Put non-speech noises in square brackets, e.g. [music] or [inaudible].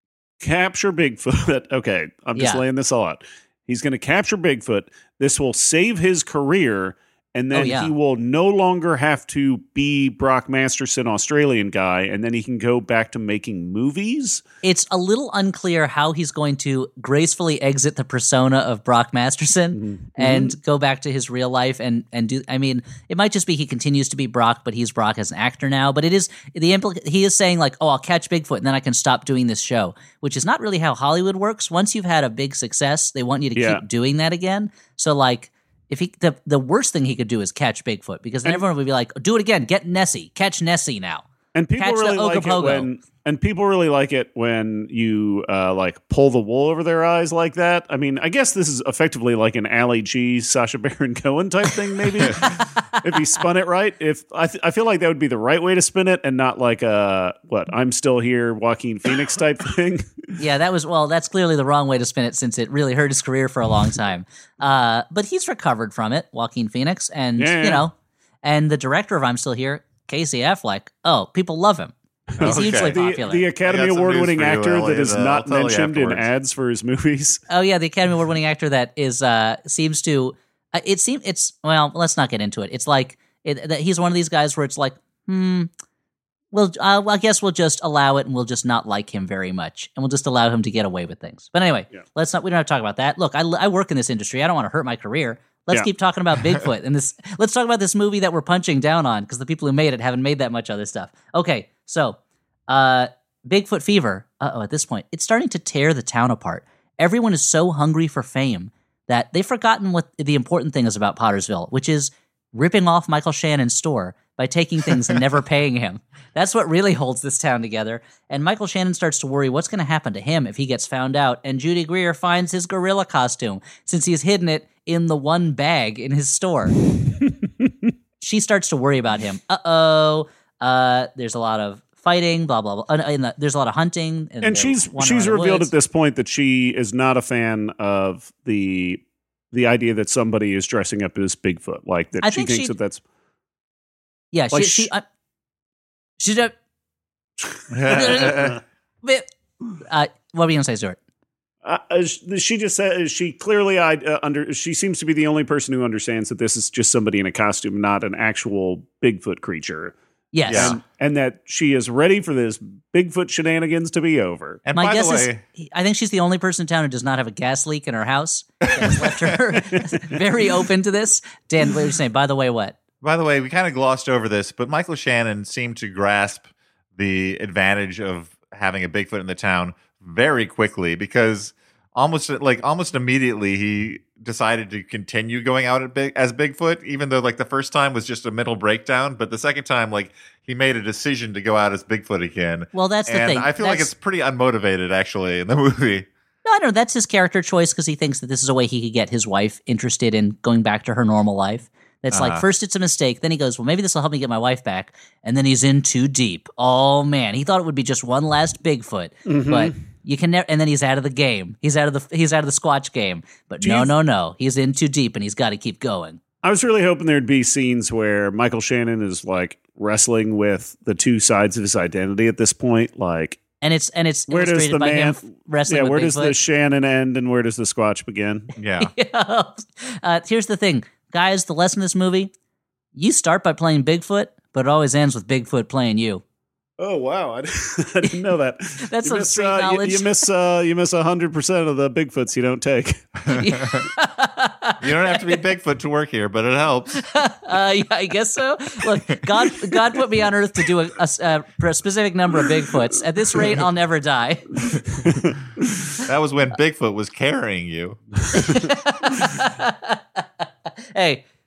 capture Bigfoot. [laughs] Okay, I'm just Yeah. laying this all out. He's going to capture Bigfoot. This will save his career, and then Oh, yeah. he will no longer have to be Brock Masterson, Australian guy, and then he can go back to making movies. it's a little unclear how he's going to gracefully exit the persona of Brock Masterson Mm-hmm. and go back to his real life and and do. I mean, it might just be he continues to be Brock, but he's Brock as an actor now. But it is the implica- he is saying like, oh, I'll catch Bigfoot and then I can stop doing this show, which is not really how Hollywood works. Once you've had a big success, they want you to Yeah. keep doing that again. So like. If he the the worst thing he could do is catch Bigfoot because then everyone would be like, "Do it again, get Nessie, catch Nessie now." And people Catch the really like it when and people really like it when you uh, like pull the wool over their eyes like that. I mean, I guess this is effectively like an Ali G, Sacha Baron [laughs] Cohen type thing, maybe. [laughs] if he spun it right, if I, th- I feel like that would be the right way to spin it, and not like a what I'm still here, Joaquin Phoenix type [laughs] thing. Yeah, that was well. That's clearly the wrong way to spin it, since it really hurt his career for a long time. Uh, but he's recovered from it, Joaquin Phoenix, and Yeah, you know, and the director of I'm Still Here, Casey Affleck. Oh, people love him. He's Okay. hugely The- popular. the Academy I got some Award news winning actor that is Elliott. is Uh, I'll not mentioned in ads for his movies. [laughs] oh yeah, the Academy Award winning actor that is uh seems to. Uh, it seems it's well. Let's not get into it. It's like it, that he's one of these guys where it's like, hmm. Well, uh, well, I guess we'll just allow it, and we'll just not like him very much, and we'll just allow him to get away with things. But anyway, Yeah. let's not. We don't have to talk about that. Look, I, I work in this industry. I don't want to hurt my career. Let's Yeah. keep talking about [laughs] Bigfoot and this. Let's talk about this movie that we're punching down on because the people who made it haven't made that much other stuff. Okay, so uh, Bigfoot fever. Uh oh, at this point, it's starting to tear the town apart. Everyone is so hungry for fame that they've forgotten what the important thing is about Pottersville, which is ripping off Michael Shannon's store by taking things and never [laughs] paying him. That's what really holds this town together. And Michael Shannon starts to worry what's going to happen to him if he gets found out. And Judy Greer finds his gorilla costume since he's hidden it in the one bag in his store. [laughs] she starts to worry about him. Uh-oh. Uh There's a lot of fighting, blah blah blah. Uh, and the- there's a lot of hunting, and they're she's she's revealed woods. at this point that she is not a fan of the the idea that somebody is dressing up as Bigfoot, like that I she think thinks she- that that's Yeah, like she sh- she uh, she's a bit. Uh, what were you gonna say, Stuart? uh, uh, she just said she clearly I uh, under she seems to be the only person who understands that this is just somebody in a costume, not an actual Bigfoot creature, Yes. Yeah. and, and that she is ready for this Bigfoot shenanigans to be over. and My by guess the way, is, I think she's the only person in town who does not have a gas leak in her house. That has left her [laughs] very open to this. Dan, what are you saying? By the way, what? By the way, we kind of glossed over this, but Michael Shannon seemed to grasp the advantage of having a Bigfoot in the town very quickly because almost like almost immediately he decided to continue going out at big, as Bigfoot, even though like the first time was just a mental breakdown, but the second time like he made a decision to go out as Bigfoot again. Well, that's the thing. I feel like it's pretty unmotivated actually in the [laughs] movie. No, I don't know. That's his character choice because he thinks that this is a way he could get his wife interested in going back to her normal life. That's like Uh-huh. first it's a mistake, then he goes, well, maybe this will help me get my wife back, and then he's in too deep. Oh man, he thought it would be just one last Bigfoot, Mm-hmm. but you can never. And then he's out of the game. He's out of the he's out of the Squatch game. But Do no, no, no, he's in too deep, and he's got to keep going. I was really hoping there'd be scenes where Michael Shannon is like wrestling with the two sides of his identity at this point, like And it's and it's Where does the by man- him wrestling yeah, with where does the Shannon end and where does the Squatch begin? [laughs] [laughs] Yeah. uh, here's the thing, guys. The lesson of this movie: you start by playing Bigfoot, but it always ends with Bigfoot playing you. Oh wow, I, [laughs] I didn't know that. [laughs] That's you some miss, street uh, you- knowledge. You, miss uh, you miss hundred percent of the Bigfoots you don't take. [laughs] You don't have to be Bigfoot to work here, but it helps. Uh, yeah, I guess so. Look, God, God put me on Earth to do a, a s- a- for a specific number of Bigfoots. At this rate, I'll never die. That was when Bigfoot was carrying you. Hey,